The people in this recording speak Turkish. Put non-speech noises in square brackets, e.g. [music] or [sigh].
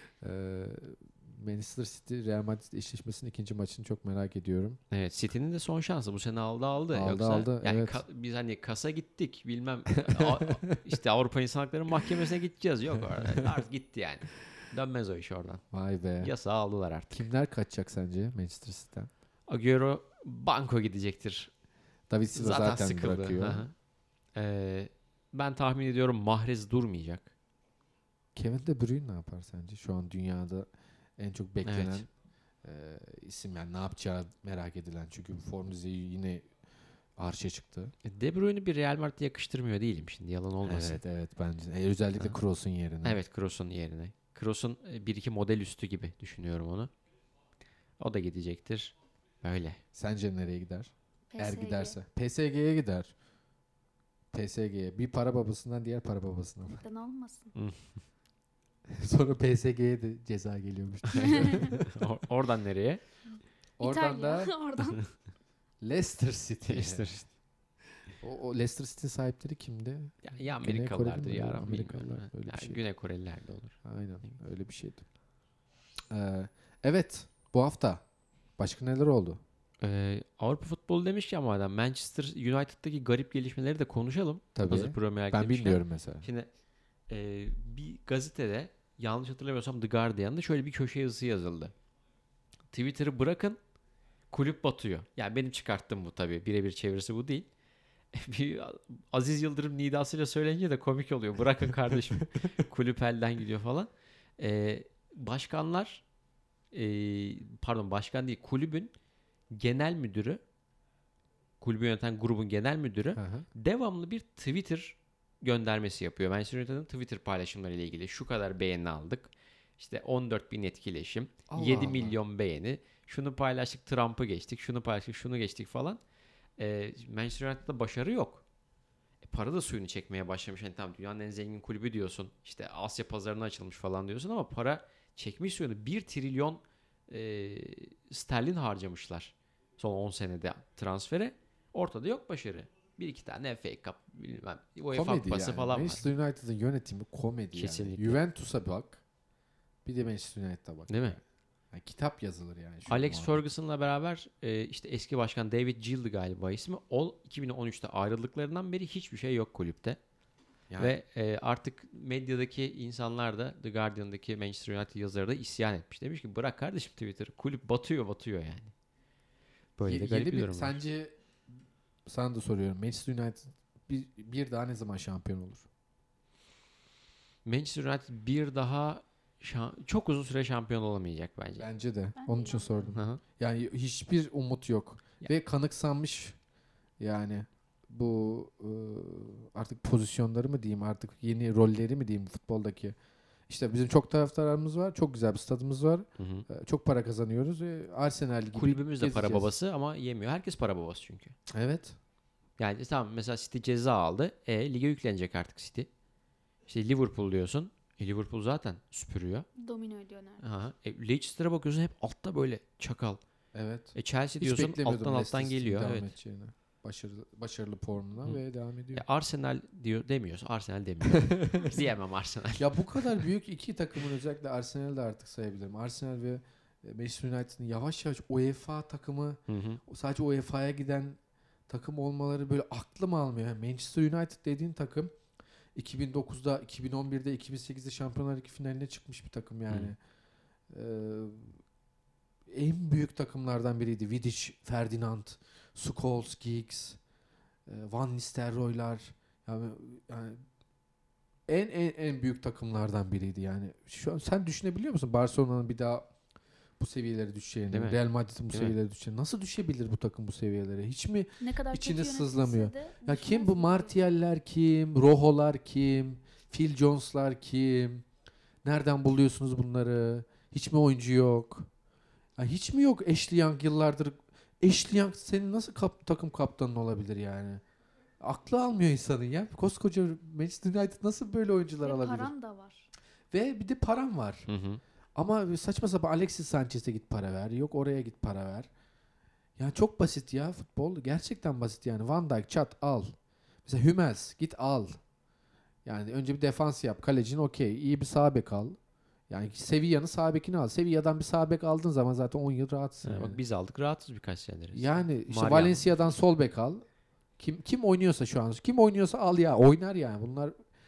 Ee, Manchester City Real Madrid eşleşmesinin ikinci maçını çok merak ediyorum. Evet City'nin de son şansı bu sene aldı aldı. Aldı, Yoksa aldı, yani evet. ka- biz hani kasa gittik bilmem A- işte Avrupa İnsan Hakları Mahkemesi'ne gideceğiz. Yok orada artık gitti yani. Dönmez o iş oradan. Vay be. Yasağı aldılar artık. Kimler kaçacak sence Manchester City'den? Agüero banko gidecektir. David Silva zaten, sıkıldı. bırakıyor. Hı hı. Ee, ben tahmin ediyorum Mahrez durmayacak. Kevin De Bruyne ne yapar sence? Şu an dünyada en çok beklenen e, isim yani ne yapacağı merak edilen. Çünkü bu form düzeyi yine arşa çıktı. E, De Bruyne'i bir Real Madrid'e yakıştırmıyor değilim şimdi yalan olmasın. Evet evet bence. E, özellikle Hı. Kroos'un yerine. Evet Kroos'un yerine. Kroos'un e, bir iki model üstü gibi düşünüyorum onu. O da gidecektir. [laughs] Öyle. Sence nereye gider? Eğer PSG. giderse. PSG'ye gider. PSG'ye. Bir para babasından diğer para babasına. [laughs] Neden olmasın? Sonra PSG'ye de ceza geliyormuş. [laughs] Or- oradan nereye? Oradan da İtalya. [laughs] Oradan. Leicester City. Leicester O, o Leicester City sahipleri kimdi? Ya, ya Güney Amerikalılardır Koreli mi? ya Rabbim Amerikalılar, bilmiyorum. öyle bir Ya şey. Güney Koreliler de olur. Aynen öyle bir şeydi. Ee, evet bu hafta başka neler oldu? Ee, Avrupa futbolu demiş ya madem Manchester United'daki garip gelişmeleri de konuşalım. Tabii. Hazır Premier Lig Ben demişken. [laughs] bilmiyorum mesela. Şimdi e, bir gazetede yanlış hatırlamıyorsam The Guardian'da şöyle bir köşe yazısı yazıldı. Twitter'ı bırakın kulüp batıyor. Yani benim çıkarttım bu tabii. Birebir çevirisi bu değil. [laughs] bir Aziz Yıldırım nidasıyla söylenince de komik oluyor. Bırakın kardeşim kulüp elden gidiyor falan. E, başkanlar e, pardon başkan değil kulübün genel müdürü kulübü yöneten grubun genel müdürü Aha. devamlı bir Twitter göndermesi yapıyor. Manchester United'ın Twitter paylaşımları ile ilgili şu kadar beğeni aldık. İşte 14 bin etkileşim, Allah 7 Allah. milyon beğeni, şunu paylaştık Trump'ı geçtik, şunu paylaştık şunu geçtik falan. Ee, Manchester United'da başarı yok. E, para da suyunu çekmeye başlamış. Yani tamam dünyanın en zengin kulübü diyorsun. İşte Asya pazarına açılmış falan diyorsun ama para çekmiş suyunu. 1 trilyon e, sterlin harcamışlar son 10 senede transfere. Ortada yok başarı. Bir iki tane FA Cup bilmem UEFA Komedi Kupası yani. falan var. Manchester United'ın yönetimi komedi Kesinlikle. yani. Juventus'a bak. Bir de Manchester United'a bak. Değil mi? Yani. Yani kitap yazılır yani. şu Alex muhabbet. Ferguson'la beraber e, işte eski başkan David Gill'di galiba ismi. O 2013'te ayrıldıklarından beri hiçbir şey yok kulüpte. Yani. Ve e, artık medyadaki insanlar da The Guardian'daki Manchester United yazarı da isyan etmiş. Demiş ki bırak kardeşim Twitter. Kulüp batıyor batıyor yani. Böyle Ye- de garip yeni bir durum var. Sence sana da soruyorum. Manchester United bir, bir daha ne zaman şampiyon olur? Manchester United bir daha şa- çok uzun süre şampiyon olamayacak bence. Bence de. Ben de Onun için sordum. Hı hı. Yani hiçbir umut yok. Ya. Ve kanıksanmış yani bu e, artık pozisyonları mı diyeyim artık yeni rolleri mi diyeyim futboldaki. İşte bizim çok taraftarlarımız var. Çok güzel bir stadımız var. Hı hı. e, Çok para kazanıyoruz. E, Arsenal gibi Kulübümüz de para gezeceğiz. babası ama yemiyor. Herkes para babası çünkü. Evet. Yani tamam mesela City ceza aldı. E lige yüklenecek artık City. İşte Liverpool diyorsun. E, Liverpool zaten süpürüyor. Domino ediyor neredeyse. Aha. E, Leicester'a bakıyorsun hep altta böyle çakal. Evet. E Chelsea diyorsun beklemiyordum alttan Leicester alttan City'nin geliyor. devam Evet. edeceğini. Başarılı, başarılı formuna Hı. ve devam ediyor. E, Arsenal diyor demiyoruz. [laughs] Arsenal demiyor. Diyemem Arsenal. Ya bu kadar büyük iki takımın özellikle Arsenal'i de artık sayabilirim. Arsenal ve e, Manchester United'ın yavaş yavaş UEFA takımı Hı hı. sadece UEFA'ya giden takım olmaları böyle aklım almıyor. Yani Manchester United dediğin takım 2009'da, 2011'de, 2008'de Şampiyonlar Ligi finaline çıkmış bir takım yani. Ee, en büyük takımlardan biriydi. Vidic, Ferdinand, Scholes, Giggs, e, Van Nistelrooy'lar. Yani, yani en en en büyük takımlardan biriydi yani. Şu an sen düşünebiliyor musun Barcelona'nın bir daha bu seviyelere düşeceğini, Değil mi? Real Madrid'in bu Değil mi? seviyelere düşeceğini. Nasıl düşebilir bu takım bu seviyelere? Hiç mi? Ne kadar İçine kötü yönetilse sızlamıyor. de Ya kim bu düşünmezsin ki. Martial'ler kim? Roho'lar kim? Phil Jones'lar kim? Nereden buluyorsunuz bunları? Hiç mi oyuncu yok? Ya hiç mi yok Ashley Young yıllardır? Ashley Young senin nasıl kap- takım kaptanın olabilir yani? Aklı almıyor insanın ya. Koskoca Manchester United nasıl böyle oyuncular Ve alabilir? paran da var. Ve bir de param var. Hı hı. Ama saçma sapan Alexis Sanchez'e git para ver. Yok oraya git para ver. Ya çok basit ya futbol. Gerçekten basit yani. Van Dijk çat al. Mesela Hummels git al. Yani önce bir defans yap. Kalecin okey. iyi bir sağ bek al. Yani Sevilla'nın sağ bekini al. Sevilla'dan bir sağ bek aldığın zaman zaten 10 yıl rahatsın. Ha, yani. bak biz aldık rahatız birkaç senedir. Yani işte Mariano. Valencia'dan sol bek al. Kim kim oynuyorsa şu an kim oynuyorsa al ya oynar yani. Bunlar